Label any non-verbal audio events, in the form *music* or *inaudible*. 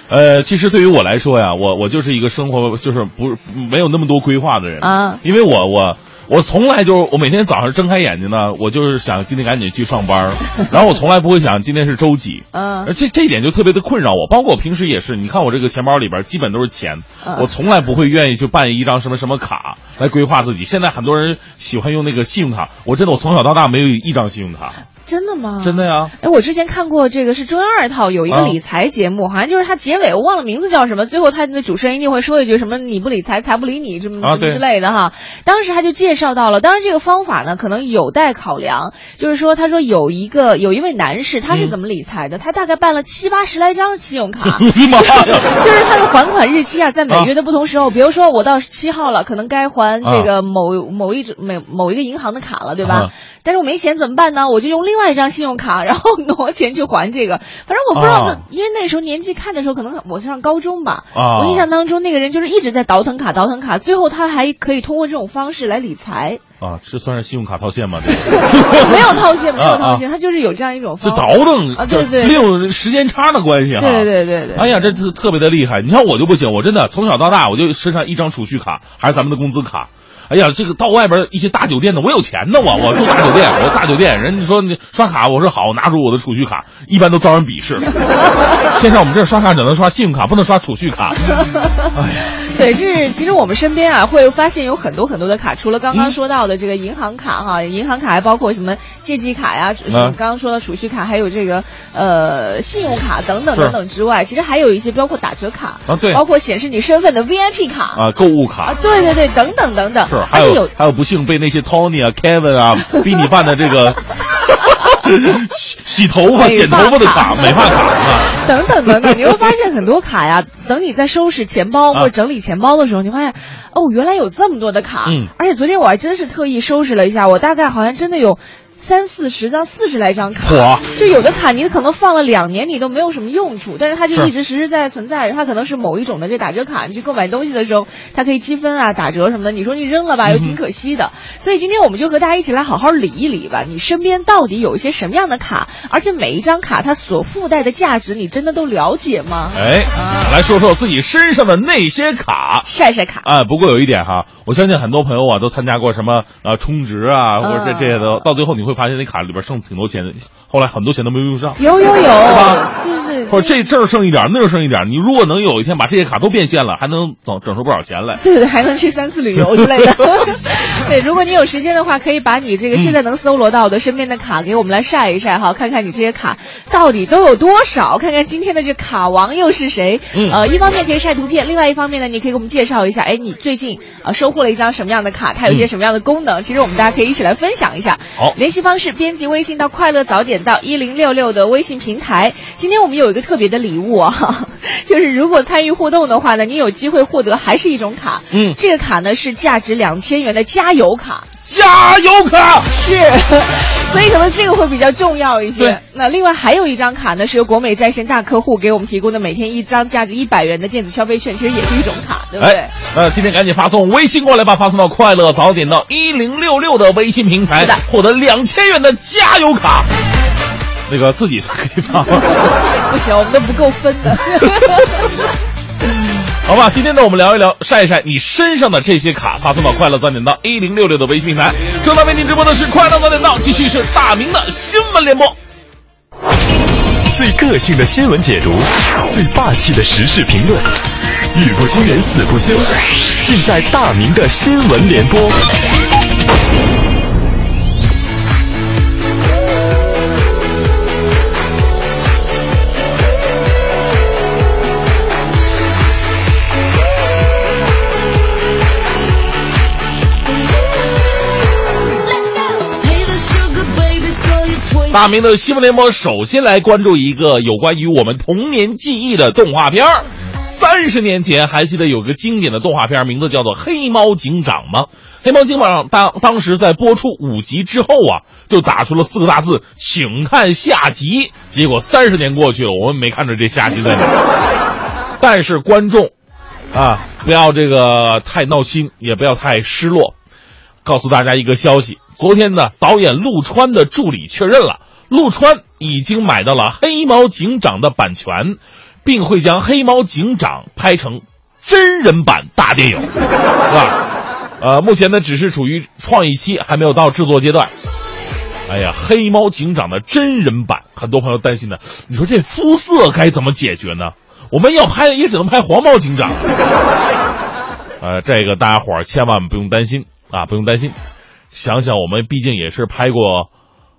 呃，其实对于我来说呀，我我就是一个生活就是不没有那么多规划的人啊，因为我我。我从来就是我每天早上睁开眼睛呢，我就是想今天赶紧去上班，然后我从来不会想今天是周几，*laughs* 嗯，这这一点就特别的困扰我。包括我平时也是，你看我这个钱包里边基本都是钱，我从来不会愿意去办一张什么什么卡来规划自己。现在很多人喜欢用那个信用卡，我真的我从小到大没有一张信用卡。真的吗？真的呀！哎，我之前看过这个是中央二套有一个理财节目，好像就是它结尾我忘了名字叫什么，最后他的主持人一定会说一句什么“你不理财，财不理你”什么什么之类的哈。当时他就介绍到了，当然这个方法呢可能有待考量。就是说，他说有一个有一位男士，他是怎么理财的？他大概办了七八十来张信用卡，*laughs* *laughs* 就是他的还款日期啊，在每月的不同时候，比如说我到七号了，可能该还这个某某一种某某一个银行的卡了，对吧？但是我没钱怎么办呢？我就用另外一张信用卡，*laughs* 然后挪钱去还这个。反正我不知道，因为那时候年纪看的时候，可能我上高中吧。我印象当中，那个人就是一直在倒腾卡，倒腾卡，最后他还可以通过这种方式来理财。啊，这算是信用卡套现吗？*laughs* 没有套现，没有套现，他就是有这样一种方。这倒腾啊，对对，利用时间差的关系哈。对对对对。哎呀，这特特别的厉害。你看我就不行，我真的从小到大我就身上一张储蓄卡，还是咱们的工资卡。哎呀，这个到外边一些大酒店的，我有钱呢我，我住大酒店，我大酒店，人家说你刷卡，我说好，我拿出我的储蓄卡，一般都遭人鄙视。*laughs* 现在我们这刷卡只能刷信用卡，不能刷储蓄卡。哎呀，*laughs* 对，这是其实我们身边啊会发现有很多很多的卡，除了刚刚说到的这个银行卡哈，银行卡还包括什么借记卡呀，刚刚说的储蓄卡，还有这个呃信用卡等等等等之外，其实还有一些包括打折卡啊，对，包括显示你身份的 VIP 卡啊，购物卡啊，对对对，等等等等。还有还有不幸被那些 Tony 啊、*laughs* Kevin 啊逼你办的这个 *laughs* 洗洗头发、剪头发的卡、*laughs* 美发卡啊，等等等等，你会发现很多卡呀。等你在收拾钱包或者整理钱包的时候，你发现哦，原来有这么多的卡。嗯。而且昨天我还真是特意收拾了一下，我大概好像真的有。三四十到、四十来张卡，就有的卡你可能放了两年，你都没有什么用处，但是它就一直实实在在存在。它可能是某一种的这打折卡，你去购买东西的时候，它可以积分啊、打折什么的。你说你扔了吧，又挺可惜的。所以今天我们就和大家一起来好好理一理吧，你身边到底有一些什么样的卡？而且每一张卡它所附带的价值，你真的都了解吗？哎，来说说自己身上的那些卡，晒晒卡。啊，不过有一点哈，我相信很多朋友啊都参加过什么啊充值啊，或者这这些的，到最后你会。发现那卡里边剩挺多钱的，后来很多钱都没有用上。有有有，对吧？对对。或者这这儿剩一点，那儿剩一点。你如果能有一天把这些卡都变现了，还能整整出不少钱来。对对，还能去三次旅游之类的。*laughs* 对，如果你有时间的话，可以把你这个现在能搜罗到的身边的卡给我们来晒一晒哈，看看你这些卡到底都有多少，看看今天的这卡王又是谁。嗯。呃，一方面可以晒图片，另外一方面呢，你可以给我们介绍一下，哎，你最近啊收获了一张什么样的卡？它有一些什么样的功能？其实我们大家可以一起来分享一下。好，联系。方式编辑微信到快乐早点到一零六六的微信平台。今天我们有一个特别的礼物啊，*laughs* 就是如果参与互动的话呢，你有机会获得还是一种卡。嗯，这个卡呢是价值两千元的加油卡。加油卡是，*laughs* 所以可能这个会比较重要一些。那另外还有一张卡呢，是由国美在线大客户给我们提供的，每天一张价值一百元的电子消费券，其实也是一种卡，对不对？呃今天赶紧发送微信过来吧，发送到快乐早点到一零六六的微信平台，获得两千元的加油卡。那个自己可以发吗？*laughs* 不行，我们都不够分的。*laughs* 好吧，今天呢，我们聊一聊晒一晒你身上的这些卡，发送到快乐早点到一零六六的微信平台。正在为您直播的是快乐早点到，继续是大明的新闻联播。最个性的新闻解读，最霸气的时事评论，语不惊人死不休，尽在大明的新闻联播。大明的新闻联播首先来关注一个有关于我们童年记忆的动画片儿。三十年前，还记得有个经典的动画片，名字叫做《黑猫警长》吗？《黑猫警长》当当时在播出五集之后啊，就打出了四个大字：“请看下集。”结果三十年过去了，我们没看着这下集在哪。*laughs* 但是观众啊，不要这个太闹心，也不要太失落。告诉大家一个消息：昨天呢，导演陆川的助理确认了，陆川已经买到了《黑猫警长》的版权。并会将《黑猫警长》拍成真人版大电影，*laughs* 是吧？呃，目前呢只是处于创意期，还没有到制作阶段。哎呀，《黑猫警长》的真人版，很多朋友担心呢。你说这肤色该怎么解决呢？我们要拍也只能拍黄毛警长。*laughs* 呃，这个大家伙儿千万不用担心啊，不用担心。想想我们毕竟也是拍过